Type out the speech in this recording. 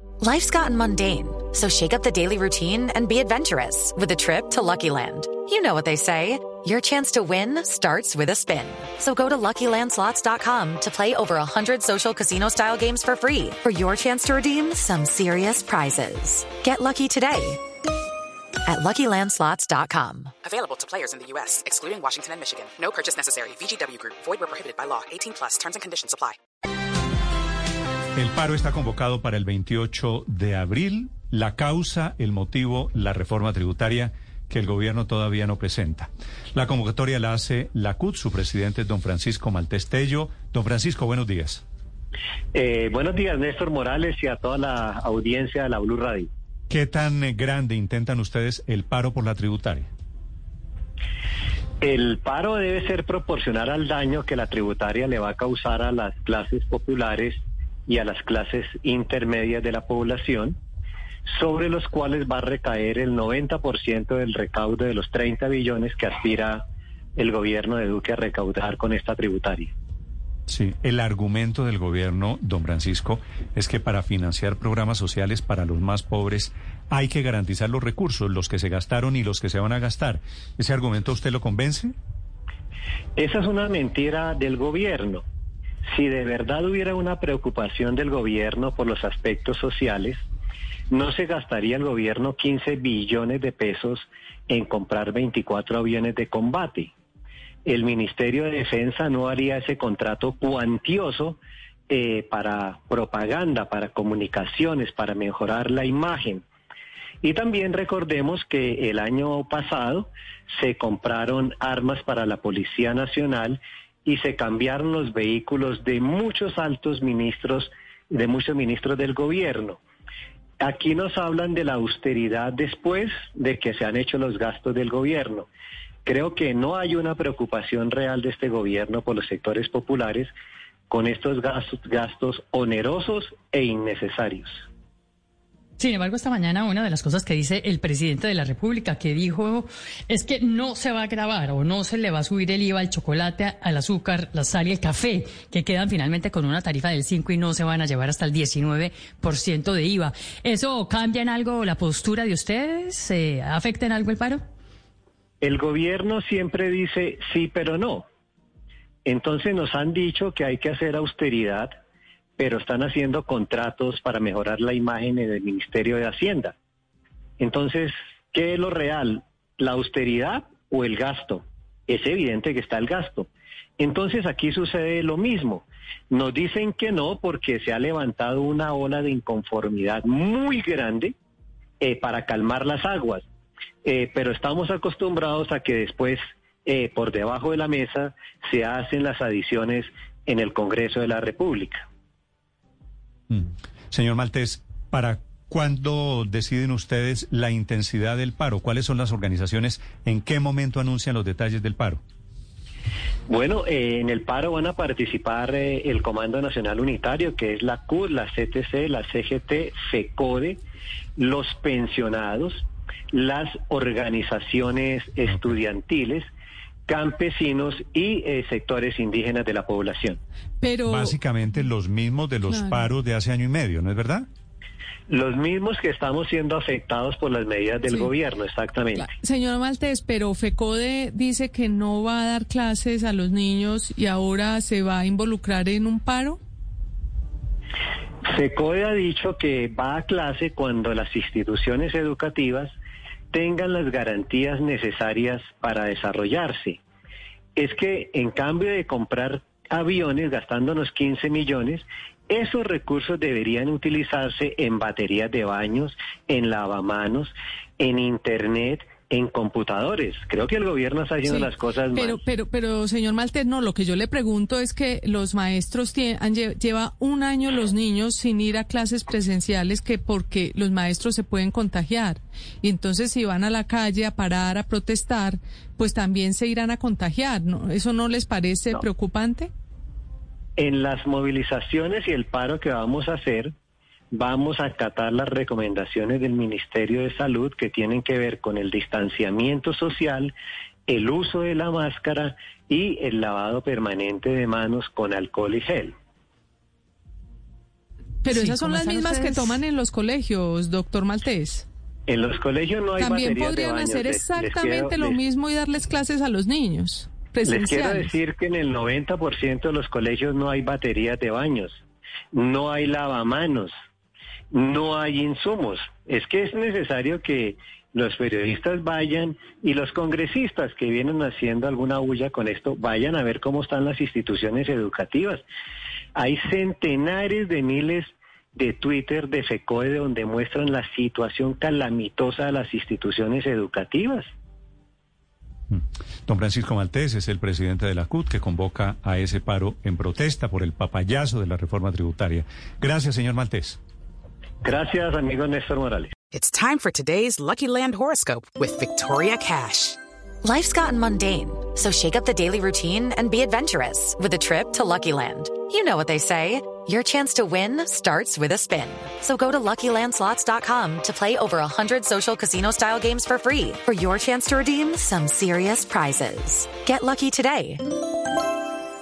Life's gotten mundane, so shake up the daily routine and be adventurous with a trip to Lucky Land. You know what they say. Your chance to win starts with a spin. So go to LuckyLandSlots.com to play over 100 social casino-style games for free for your chance to redeem some serious prizes. Get lucky today at LuckyLandSlots.com. Available to players in the U.S., excluding Washington and Michigan. No purchase necessary. VGW Group. Void where prohibited by law. 18 plus. Terms and conditions apply. El paro está convocado para el 28 de abril. La causa, el motivo, la reforma tributaria que el gobierno todavía no presenta. La convocatoria la hace la CUT, su presidente don Francisco Maltestello. Don Francisco, buenos días. Eh, buenos días, Néstor Morales, y a toda la audiencia de la Blue Radio. ¿Qué tan eh, grande intentan ustedes el paro por la tributaria? El paro debe ser proporcional al daño que la tributaria le va a causar a las clases populares y a las clases intermedias de la población, sobre los cuales va a recaer el 90% del recaudo de los 30 billones que aspira el gobierno de Duque a recaudar con esta tributaria. Sí, el argumento del gobierno, don Francisco, es que para financiar programas sociales para los más pobres hay que garantizar los recursos, los que se gastaron y los que se van a gastar. ¿Ese argumento usted lo convence? Esa es una mentira del gobierno. Si de verdad hubiera una preocupación del gobierno por los aspectos sociales, no se gastaría el gobierno 15 billones de pesos en comprar 24 aviones de combate el Ministerio de Defensa no haría ese contrato cuantioso eh, para propaganda, para comunicaciones, para mejorar la imagen. Y también recordemos que el año pasado se compraron armas para la Policía Nacional y se cambiaron los vehículos de muchos altos ministros, de muchos ministros del gobierno. Aquí nos hablan de la austeridad después de que se han hecho los gastos del gobierno. Creo que no hay una preocupación real de este gobierno por los sectores populares con estos gastos, gastos onerosos e innecesarios. Sin embargo, esta mañana una de las cosas que dice el presidente de la República que dijo es que no se va a grabar o no se le va a subir el IVA al chocolate, al azúcar, la sal y el café, que quedan finalmente con una tarifa del 5 y no se van a llevar hasta el 19% de IVA. ¿Eso cambia en algo la postura de ustedes? ¿Afecta en algo el paro? El gobierno siempre dice sí, pero no. Entonces nos han dicho que hay que hacer austeridad, pero están haciendo contratos para mejorar la imagen del Ministerio de Hacienda. Entonces, ¿qué es lo real? ¿La austeridad o el gasto? Es evidente que está el gasto. Entonces aquí sucede lo mismo. Nos dicen que no porque se ha levantado una ola de inconformidad muy grande eh, para calmar las aguas. Eh, pero estamos acostumbrados a que después, eh, por debajo de la mesa, se hacen las adiciones en el Congreso de la República. Mm. Señor Maltés, ¿para cuándo deciden ustedes la intensidad del paro? ¿Cuáles son las organizaciones? ¿En qué momento anuncian los detalles del paro? Bueno, eh, en el paro van a participar el Comando Nacional Unitario, que es la CUD, la CTC, la CGT, FECODE, los pensionados, las organizaciones estudiantiles, campesinos y eh, sectores indígenas de la población. Pero básicamente los mismos de los paros de hace año y medio, ¿no es verdad? Los mismos que estamos siendo afectados por las medidas del gobierno, exactamente. Señor Maltés, pero FECODE dice que no va a dar clases a los niños y ahora se va a involucrar en un paro. FECODE ha dicho que va a clase cuando las instituciones educativas tengan las garantías necesarias para desarrollarse. Es que en cambio de comprar aviones gastándonos 15 millones, esos recursos deberían utilizarse en baterías de baños, en lavamanos, en internet, en computadores. Creo que el gobierno está haciendo las cosas pero, Pero, pero, señor Malter, no, lo que yo le pregunto es que los maestros han, lleva un año los niños sin ir a clases presenciales que porque los maestros se pueden contagiar. Y entonces si van a la calle a parar, a protestar, pues también se irán a contagiar. ¿no? ¿Eso no les parece preocupante? En las movilizaciones y el paro que vamos a hacer, vamos a acatar las recomendaciones del Ministerio de Salud que tienen que ver con el distanciamiento social, el uso de la máscara y el lavado permanente de manos con alcohol y gel. Pero Sí, esas son ¿cómo las mismas que toman en los colegios, doctor Maltés. En los colegios no hay También baterías de podrían baños. hacer exactamente quiero- lo les- mismo y darles clases a los niños. Les quiero decir que en el 90% de los colegios no hay baterías de baños, no hay lavamanos, no hay insumos. Es que es necesario que los periodistas vayan y los congresistas que vienen haciendo alguna bulla con esto vayan a ver cómo están las instituciones educativas. Hay centenares de miles de Twitter de FECOE donde muestran la situación calamitosa de las instituciones educativas. Don Francisco Maltés es el presidente de la CUT que convoca a ese paro en protesta por el papayazo de la reforma tributaria. Gracias, señor Maltés. Gracias, amigo Néstor Morales. It's time for today's Lucky Land horoscope with Victoria Cash. Life's gotten mundane, so shake up the daily routine and be adventurous with a trip to Lucky Land. You know what they say. Your chance to win starts with a spin. So go to LuckyLandSlots.com to play over 100 social casino-style games for free for your chance to redeem some serious prizes. Get lucky today